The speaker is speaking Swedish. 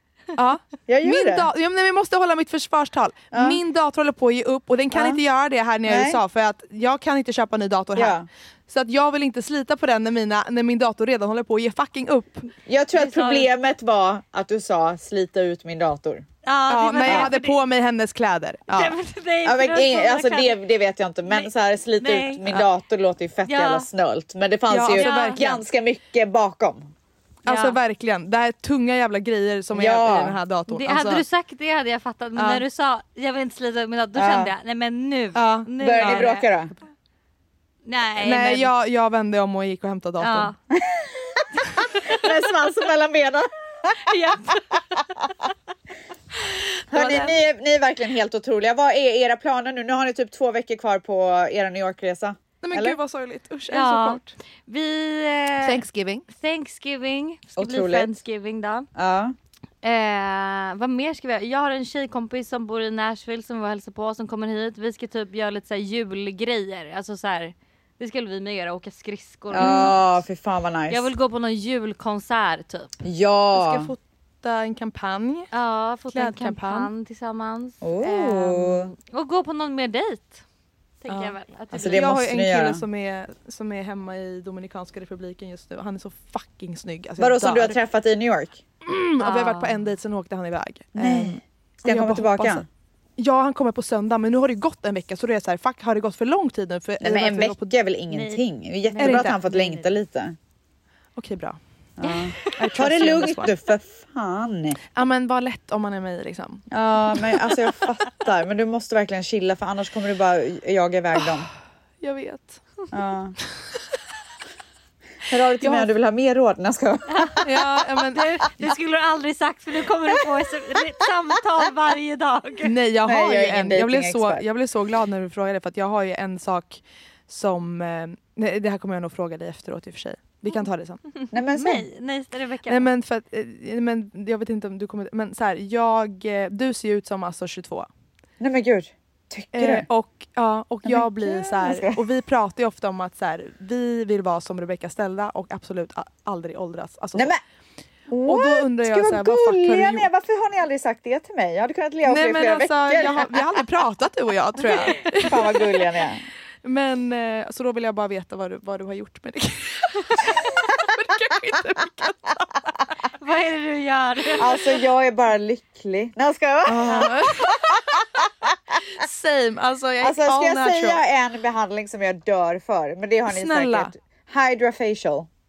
Ja. Jag gör Min det. da- ja, men vi måste hålla mitt försvarstal. Ja. Min dator håller på att ge upp och den kan Ja. inte göra det här nere i Nej. USA för att jag kan inte köpa en ny dator här. Ja. Så att jag vill inte slita på den när, mina, när min dator redan håller på att ge fucking upp. Jag tror att sa du. problemet var att du sa slita ut min dator. Ja, det var när jag det, hade för på mig hennes kläder. Ja. Nej, Ja, för men, det var ing- sådana alltså, det, kläder. det vet jag inte men så här slita Nej. ut min Ja. dator låter ju fett Ja. jävla snölt men det fanns Ja, ju alltså, verkligen. ganska mycket bakom. Alltså Ja. verkligen, det här är tunga jävla grejer som är Ja. i den här datorn. Det, alltså, Hade du sagt det hade jag fattat men Ja. när du sa jag vill inte slita ut min dator då Ja. kände jag nej men nu. Ja. nu Började är ni det- bråka då? Nej, Nej, men, jag, jag vände om och gick och hämtade datorn. Ja. Med svansen mellan benen. Hörni, det. ni, är- ni är verkligen helt otroliga. Vad är era planer nu? Nu har ni typ två veckor kvar på er New York-resa. Nej, men Eller? gud vad sorgligt. Usch, jag är Ja. så kort. Vi... eh, Thanksgiving. Thanksgiving. Ska bli Otroligt. Friendsgiving då. Ja. Eh, vad mer ska vi göra? Jag har en tjejkompis som bor i Nashville som vi var och hälsade på som kommer hit. Vi ska typ göra lite så här julgrejer. Alltså så här, det skulle vi med göra. Åka skridskor. och Ja, Mm. sånt. fy fan vad nice. Jag vill gå på någon julkonsert typ. Jag Ja. ska fota en kampanj. Ja, fota en Klädkampanj. kampanj tillsammans. Oh. Ehm, Och gå på någon mer dejt. Tänker Ja. jag väl. Att det Alltså, blir. det jag har ju måste en ni göra. kille som är, som är hemma i Dominikanska republiken just nu. Han är så fucking snygg. Alltså, jag Vadå som du har dör. träffat i New York? Mm, och Vi har varit på en dejt sen åkte han iväg. Nej. Ska Ehm, han jag komma bara hoppas tillbaka? att- Ja han kommer på söndag men nu har det gått en vecka så då är jag så här, fuck har det gått för lång tid nu? För, Nej, men i och med en att vi var vecka på- är väl ingenting? Det är Är jättebra det att inte? han fått Nej, längta lite. Okej bra. Ja. Ta det lugnt nu för fan. Ja men var lätt om man är mig liksom. Ja, men alltså jag fattar. Men du måste verkligen chilla för annars kommer du bara jaga iväg dem. Jag vet. Ja. Hör av dig till Jag mig har- om du vill ha mer råd. Nej, jag skojar. Ja, ja, men, Det skulle du aldrig sagt för nu kommer du få ett samtal varje dag. nej jag Nej, har jag är ju ingen en. Jag blev, så, datingexpert. jag blev så glad när du frågade för att jag har ju en sak som, eh, nej, det här kommer jag nog fråga dig efteråt i och för sig. Vi Mm. kan ta det sen. Nej, men sen. Nej, nej Rebecka. Nej men för att, eh, men jag vet inte om du kommer, men så här, jag, eh, du ser ju ut som alltså 22. Nej, men gud. Tycker Eh, du? och ja, och Ja, jag men blir gud. så här, och vi pratar ju ofta om att så här, vi vill vara som Rebecca Stella och absolut a- aldrig åldras. Alltså, Nej, så. men och då what? undrar jag Gud, så här, vad vad fuck har du gulliga ni är. gjort? Varför har ni aldrig sagt det till mig? Jag hade kunnat leva på Nej det i men flera alltså, veckor. jag har, vi har aldrig pratat du och jag tror jag. Fan vad gulliga ni är. Men eh, så då vill jag bara veta vad du, vad du har gjort med det. Vad är det du gör? Alltså jag är bara lycklig. Nej, jag skojar. Same, alltså jag är Alltså ska all jag natural. säga en behandling som jag dör för? Men det har ni Snälla. säkert. Hydrafacial.